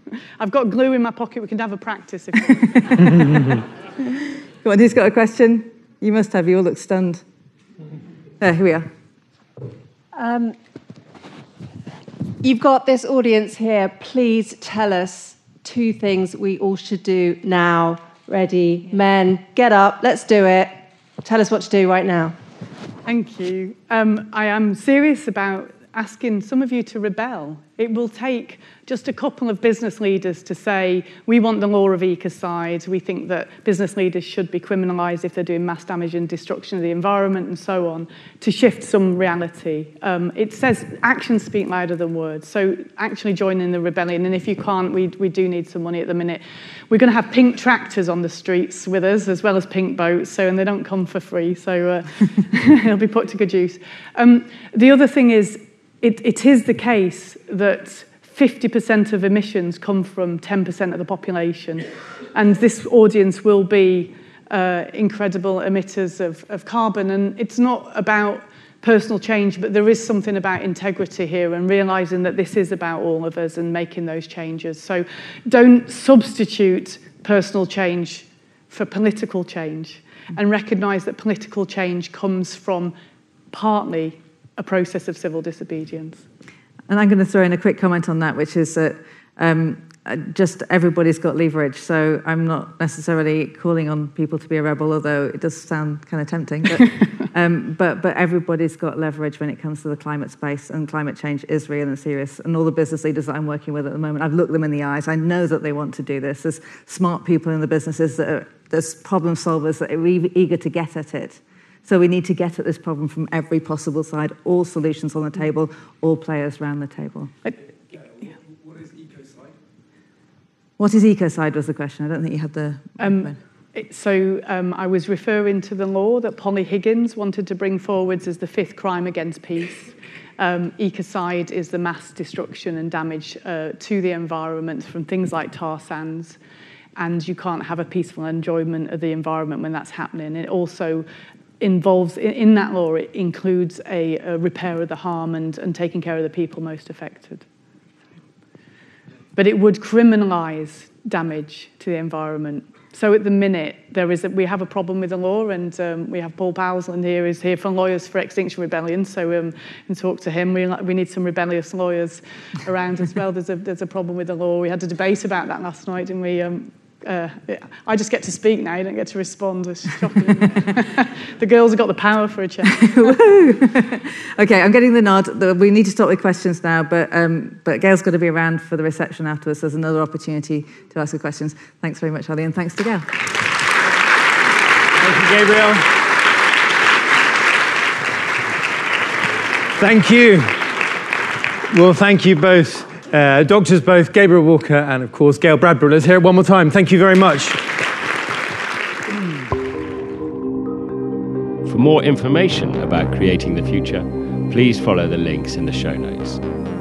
I've got glue in my pocket. We can have a practice. If Go on, who's got a question? You must have. You all look stunned. Uh, here we are. Um, you've got this audience here. Please tell us two things we all should do now. Ready, men, get up, let's do it. Tell us what to do right now. Thank you. Um, I am serious about asking some of you to rebel. It will take just a couple of business leaders to say, we want the law of ecocide, we think that business leaders should be criminalised if they're doing mass damage and destruction of the environment and so on, to shift some reality. Um, it says actions speak louder than words, so actually join in the rebellion, and if you can't, we, we do need some money at the minute. We're going to have pink tractors on the streets with us, as well as pink boats, so and they don't come for free, so uh, it'll be put to good use. Um, the other thing is, it, it is the case that 50% of emissions come from 10% of the population. And this audience will be uh, incredible emitters of, of carbon. And it's not about personal change, but there is something about integrity here and realizing that this is about all of us and making those changes. So don't substitute personal change for political change and recognize that political change comes from partly a process of civil disobedience. And I'm going to throw in a quick comment on that, which is that Um, just everybody's got leverage. So I'm not necessarily calling on people to be a rebel, although it does sound kind of tempting. But, um, but, but everybody's got leverage when it comes to the climate space, and climate change is real and serious. And all the business leaders that I'm working with at the moment, I've looked them in the eyes. I know that they want to do this. There's smart people in the businesses that are, there's problem solvers that are eager to get at it. So we need to get at this problem from every possible side, all solutions on the table, all players around the table. What is ecocide What is ecocide was the question. I don't think you had the. Um, so um, I was referring to the law that Polly Higgins wanted to bring forwards as the fifth crime against peace. Um, ecocide is the mass destruction and damage uh, to the environment from things like tar sands. And you can't have a peaceful enjoyment of the environment when that's happening. It also involves, in, that law, it includes a, a repair of the harm and, and taking care of the people most affected but it would criminalise damage to the environment. So at the minute, there is a, we have a problem with the law, and um, we have Paul Powlesland here, who's here from Lawyers for Extinction Rebellion. So um, and talk to him. We, we need some rebellious lawyers around as well. There's a there's a problem with the law. We had a debate about that last night, and we um, uh, I just get to speak now, you don't get to respond. It's shocking. the girls have got the power for a change. okay, I'm getting the nod. We need to start with questions now, but, um, but Gail's got to be around for the reception afterwards. There's another opportunity to ask the questions. Thanks very much, Ali, and thanks to Gail. Thank you, Gabrielle. Thank you. Well, thank you both. Uh, doctors both, Gabrielle Walker and, of course, Gail Bradbrook. Let's hear it one more time. Thank you very much. For more information about creating the future, please follow the links in the show notes.